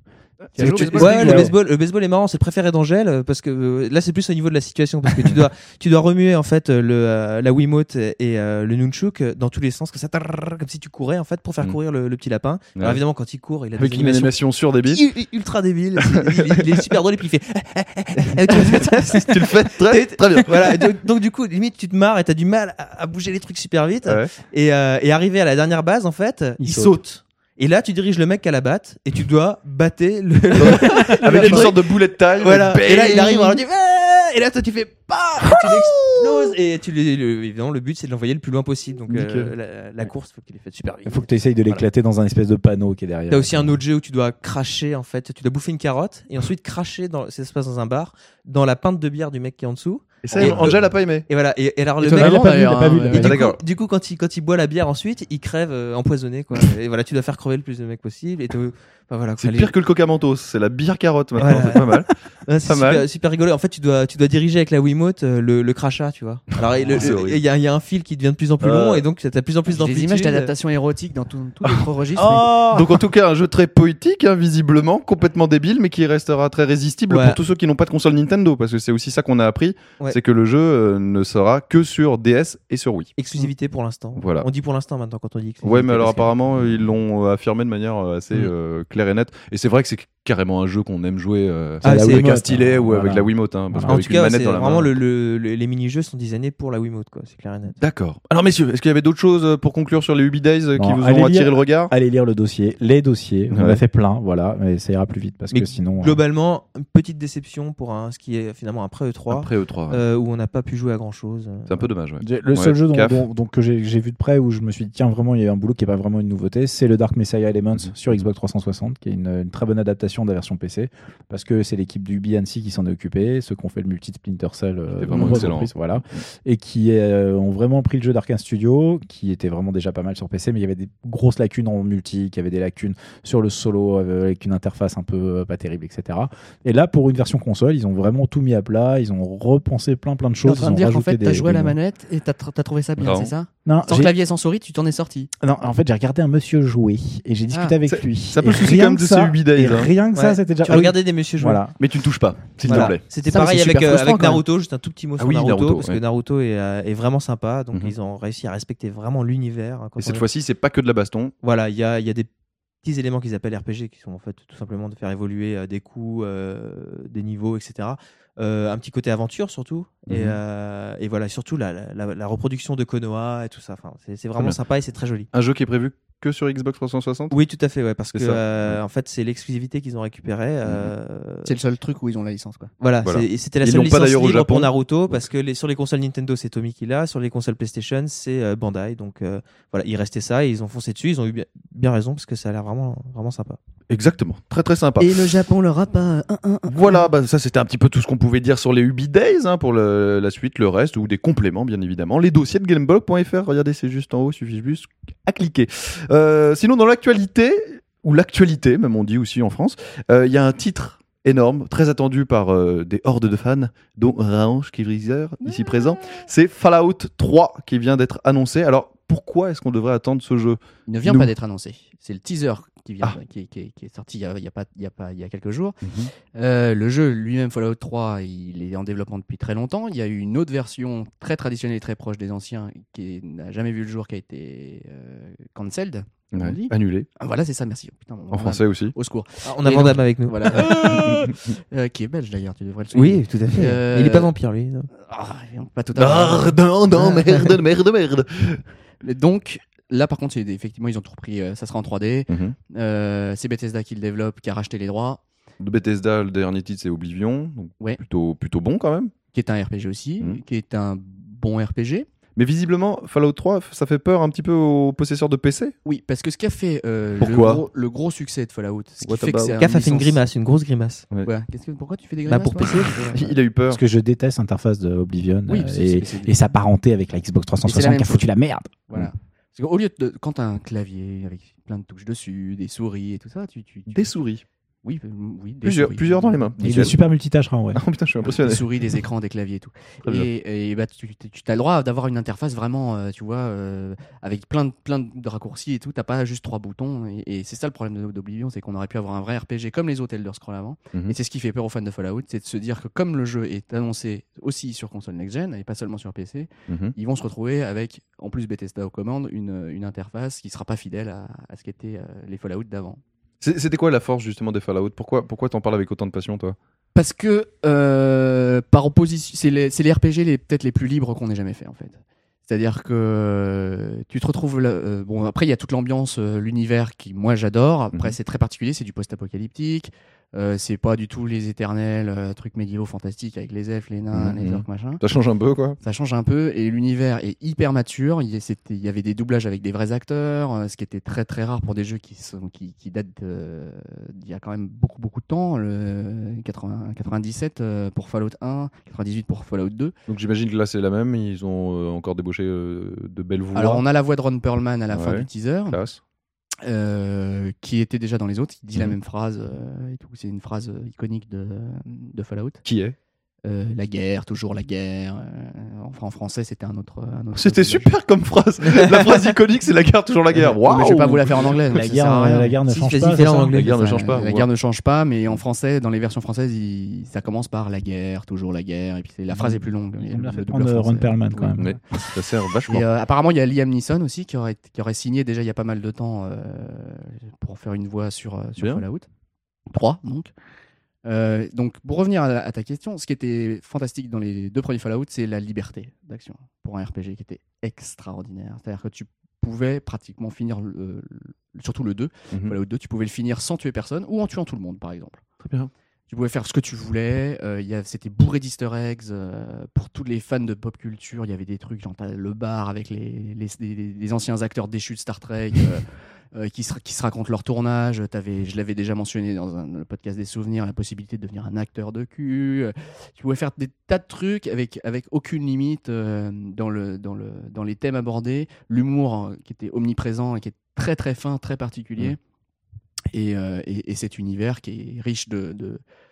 C'est Tu as que joué au tu- baseball Ouais, Explique, le alors. baseball, le baseball est marrant, c'est le préféré d'Angèle euh, parce que euh, là c'est plus au niveau de la situation parce que tu dois tu dois remuer en fait euh, le euh, la Wiimote et euh, le nunchuk euh, dans tous les sens comme ça tarrrr, comme si tu courais en fait pour faire Mm. courir le, le petit lapin. Alors Ouais. évidemment quand il court, il a des Avec une animations animation sur débile. u- u- ultra débile, il, il- il est super drôle et puis il fait tu le fais très, T'es- très bien. voilà, et donc, donc du coup, limite, tu te marres et t'as du mal à, à bouger les trucs super vite. Ouais. Et, euh, et arrivé à la dernière base, en fait, il, Il saute. saute. Et là, tu diriges le mec à la batte et tu dois battre le. Avec le une truc. sorte de bullet time. Voilà. bang. Et là, il arrive, alors tu fais- Et là, toi, tu fais pas. Tu l'exploses. Et tu le, le- évidemment, le but, c'est de l'envoyer le plus loin possible. Donc, euh, Nickel. la, la course, faut qu'il ait fait super vite. Il faut que tu essayes de l'éclater dans un espèce de panneau qui est derrière. T'as aussi un autre jeu où tu dois cracher en fait, tu dois bouffer une carotte et ensuite cracher dans, ça se passe dans un bar, dans la pinte de bière du mec qui est en dessous. Et ça, Et- euh, Angèle a pas aimé. Et voilà. Et, et alors le Il mec, l'a Étonnamment, pas vu, il l'a d'ailleurs, pas vu. il hein, l'a Et pas Ah, vu. du, d'accord. coup, du coup, quand il, quand il boit la bière ensuite, il crève euh, empoisonné. Quoi. et voilà, tu dois faire crever le plus de mecs possible. Et te- enfin, voilà, C'est quoi, les- pire que le coca mentos. C'est la bière carotte maintenant. Ouais. C'est pas mal. Ouais, c'est pas mal. super, super rigolo. En fait, tu dois, tu dois diriger avec la Wiimote euh, le, le crachat, tu vois. Alors, et le- C'est le- horrible. il y, a- il y a un fil qui devient de plus en plus Euh. long et donc tu as de plus en plus Des d'amplitude. images d'adaptation érotique dans tout- tous les trois registres. Oh Donc en tout cas un jeu très poétique, hein, visiblement complètement débile, mais qui restera très résistible Ouais. pour tous ceux qui n'ont pas de console Nintendo, parce que c'est aussi ça qu'on a appris, Ouais. c'est que le jeu euh, ne sera que sur DS et sur Wii. Exclusivité pour l'instant. Voilà. On dit pour l'instant maintenant quand on dit exclusivité. Ouais, mais alors parce que- apparemment euh, ils l'ont euh, affirmé de manière euh, assez Mm. euh, claire et nette. Et c'est vrai que c'est carrément un jeu qu'on aime jouer euh, Ah, c'est- avec un Wiimote, stylet hein, ou avec voilà. la Wiimote, hein, parce Voilà. En qu'avec tout une cas, manette c'est dans la vraiment main. le, le- le- les mini-jeux sont designés pour la Wiimote, quoi. C'est clair et net. D'accord. Alors messieurs, est-ce qu'il y avait d'autres choses euh, pour conclure sur les Ubi Days euh, qui Bon, vous allez ont attiré lire. le regard Allez lire le dossier, les dossiers. On en Ouais. a fait plein, voilà, mais ça ira plus vite parce Mais que sinon. euh, Globalement, une petite déception pour un, ce qui est finalement un pré E3 Après E3, ouais. euh, où on n'a pas pu jouer à grand chose. c'est un peu dommage. ouais. Le seul Ouais, jeu dont, CAF. dont- donc, que j'ai j'ai vu de près où je me suis dit, tiens, vraiment, il y a eu un boulot qui n'est pas vraiment une nouveauté, c'est le Dark Messiah Elements Mhm. sur Xbox 360, qui est une, une très bonne adaptation de la version PC, parce que c'est l'équipe du Ubi Annecy qui s'en est occupée, ceux qui ont fait le multi de Splinter Cell, euh, C'était de vraiment nombreuses excellent. reprises, voilà, et qui euh, ont vraiment pris le jeu d'Arkane Studio, qui était vraiment déjà pas mal sur PC, mais il y avait des grosses lacunes en multi, qui avait des lacunes sur le solo euh, avec une interface un peu euh, pas terrible, etc. Et là, pour une version console, ils ont vraiment tout mis à plat, ils ont repensé plein plein de Tu es en choses. train ils de ont dire qu'en rajouté fait, t'as des- joué à des la noms. manette et t'as t'as trouvé ça bien, Non. c'est ça Non, Sans j'ai- clavier et sans souris, tu t'en es sorti. Non, en fait, j'ai regardé un monsieur jouer et j'ai discuté Ah. avec Ça- lui. ça peut Et le souci rien quand même que de ça- ces Ubi Days, Et hein. rien que Ouais. ça, c'était déjà. Tu regardais des messieurs jouer. Voilà. Mais tu ne touches pas, s'il Voilà. te plaît. C'était Ça, mais pareil c'est avec, super euh, frustrant, avec quand même. Naruto, juste un tout petit mot sur Ah oui, Naruto, Naruto, parce ouais. que Naruto est, euh, est vraiment sympa, donc Mhm. ils ont réussi à respecter vraiment l'univers. hein, quand Et cette on- fois-ci, c'est pas que de la baston, Voilà, il y a, il y a des petits éléments qu'ils appellent RPG, qui sont en fait tout simplement de faire évoluer euh, des coups, euh, des niveaux, etc. Euh, un petit côté aventure surtout, Mhm. et, euh, et voilà, surtout la, la- la- la reproduction de Konoha et tout ça. Enfin, c'est c'est vraiment bien. sympa et c'est très joli. un jeu qui est prévu que sur Xbox 360 Oui, tout à fait, ouais, parce C'est que ça. euh, en fait, c'est l'exclusivité qu'ils ont récupérée. euh, C'est le seul truc où ils ont la licence, quoi. Voilà, Mhm. Voilà. c'est- et c'était la Ils seule l'ont pas licence d'ailleurs au libre Japon. pour Naruto parce que les, sur les consoles Nintendo c'est Tomy qui l'a, sur les consoles PlayStation c'est euh, Bandai. Donc euh, voilà, il restait ça et ils ont foncé dessus, ils ont eu bien, bien raison parce que ça a l'air vraiment, vraiment sympa. Exactement, très très sympa. Et le Japon leur a pas. Voilà, bah, ça c'était un petit peu tout ce qu'on pouvait dire sur les Ubi Days hein, pour le- la suite, le reste ou des compléments bien évidemment. Les dossiers de GameBlog.fr, regardez c'est juste en haut, suffit juste à cliquer. Euh, sinon dans l'actualité ou l'actualité même on dit aussi en France, euh, il y a un titre énorme, très attendu par euh, des hordes de fans, dont Raange Kivrizer ici présent. C'est Fallout 3 qui vient d'être annoncé. Alors pourquoi est-ce qu'on devrait attendre ce jeu Il ne vient Nous. pas d'être annoncé. C'est le teaser qui, vient, Ah. qui, qui- qui est sorti il y a, il y a pas, il y a pas- il y a quelques jours. Euh, le jeu lui-même, Fallout 3, il est en développement depuis très longtemps. Il y a eu une autre version très traditionnelle et très proche des anciens qui n'a jamais vu le jour, qui a été euh, cancelled. comme on Ouais. dit. Annulé. Ah, voilà, c'est ça, merci. Oh, putain, on en En a- français aussi. Au secours. Ah, on Et a donc- Vandame avec nous. Voilà. Euh, qui est belge d'ailleurs, tu devrais le souligner. Oui, tout à fait. Euh, Il est pas vampire, lui. non Ah, pas tout à fait. Ah, non, non, merde, merde, merde. Mais Donc, là par contre, c'est- effectivement, ils ont tout repris. euh, ça sera en 3D. Mhm. Euh, c'est Bethesda qui le développe, qui a racheté les droits, De Bethesda, le dernier titre, c'est Oblivion. Donc Ouais. plutôt, plutôt bon quand même. qui est un RPG aussi, Mhm. qui est un bon RPG. Mais visiblement, Fallout 3, ça fait peur un petit peu aux possesseurs de PC. Oui, parce que ce qu'a fait euh, le, Pourquoi gros, le gros succès de Fallout, ce qui What fait que about- c'est un Gaffe a fait une licence- grimace, une grosse grimace. Ouais, qu'est-ce que- pourquoi tu fais des Bah, grimaces pour toi PC. Il a eu peur. Parce que je déteste l'interface de Oblivion Oui, euh, parce que et, c'est- c'est- et sa parenté avec la Xbox Et c'est la 360 même qui a foutu la merde. Voilà. Parce qu'au lieu de quand t'as un clavier avec plein de touches dessus, des souris et tout ça, tu, tu, tu- Des souris. oui, euh, oui, des Plusieurs- souris. plusieurs dans les mains. Des Et Nickel. de super multitâche, hein, ouais. Ah putain, je suis des impressionné. souris, des écrans, des claviers et tout. Très bien. Et, et bah, tu, tu- tu as le droit d'avoir une interface vraiment, euh, tu vois, euh, avec plein de, plein de raccourcis et tout. T'as pas juste trois boutons. Et, et c'est ça le problème de- d'Oblivion, c'est qu'on aurait pu avoir un vrai RPG comme les hôtels de Scroll avant. Mhm. Et c'est ce qui fait peur aux fans de Fallout, c'est de se dire que comme le jeu est annoncé aussi sur console next-gen et pas seulement sur PC, Mhm. ils vont se retrouver avec, en plus Bethesda aux commandes, une, une interface qui sera pas fidèle à, à ce qu'étaient euh, les Fallout d'avant. C'est- C'était quoi la force justement des Fallout Pourquoi, pourquoi t'en parles avec autant de passion, toi Parce que euh, par opposition, c'est les, c'est les RPG les peut-être les plus libres qu'on ait jamais fait en fait. C'est-à-dire que euh, tu te retrouves là, euh, bon après il y a toute l'ambiance, euh, l'univers qui moi j'adore. Après Mhm. c'est très particulier, c'est du post-apocalyptique. euh, c'est pas du tout les éternels euh, trucs médiévaux fantastiques avec les elfes, les nains, les Mhm. orques, machin. Ça change un peu, quoi. Ça change un peu et l'univers est hyper mature. Il y, c'était- il y avait des doublages avec des vrais acteurs, euh, ce qui était très très rare pour des jeux qui, sont, qui, qui datent de- d'il y a quand même beaucoup beaucoup de temps. Le 80 97 euh, pour Fallout 1, 98 pour Fallout 2. Donc j'imagine que là c'est la même, ils ont euh, encore débauché euh, de belles voix. Alors on a la voix de Ron Perlman à la fin Ouais. du teaser, Classe. euh, qui était déjà dans les autres, qui dit la Mhm. même phrase euh, et tout. C'est une phrase euh, iconique de, de Fallout. Qui est Euh, la guerre, toujours la guerre. euh, enfin en français c'était un autre. un autre C'était doublage. super comme phrase. la phrase iconique, c'est la guerre, toujours la guerre. Euh, mais Waouh je vais pas vous la faire en anglais. donc La ça sert à guerre, rien. la guerre ne Si, change vas-y, fais-la pas. c'est en ça anglais. La guerre ne Ça, change pas. La guerre ne change pas, mais en français, dans les versions françaises, il- ça commence par la guerre, toujours la guerre, et puis c'est- la phrase est plus longue. Ils Et ont bien le fait de doubleur prendre, euh, Ron français. Perlman, quand même. Mais ça sert vachement. Et, euh, apparemment, il y a Liam Neeson aussi qui aurait, qui aurait signé déjà il y a pas mal de temps euh, pour faire une voix sur, euh, sur Bien. Fallout 3. Donc. Euh, donc, pour revenir à, à ta question, ce qui était fantastique dans les deux premiers Fallout, c'est la liberté d'action pour un RPG qui était extraordinaire. C'est-à-dire que tu pouvais pratiquement finir, le- le- surtout euh, le 2, Mhm. Fallout 2, tu pouvais le finir sans tuer personne ou en tuant tout le monde, par exemple. Très bien. Tu pouvais faire ce que tu voulais. euh, il y a- C'était bourré d'easter eggs. euh, pour tous les fans de pop culture, il y avait des trucs, genre t'as le bar avec les, les- les- les anciens acteurs déchus de Star Trek. euh, euh, qui, se, qui se racontent leur tournage. T'avais- je l'avais déjà mentionné dans, un- le podcast des souvenirs, la possibilité de devenir un acteur de cul. euh, Tu pouvais faire des tas de trucs avec, avec aucune limite euh, dans, le, dans, le, dans les thèmes abordés. L'humour euh, qui était omniprésent et qui est très très fin, très particulier. Mm. Et, euh, et- et cet univers qui est riche de... de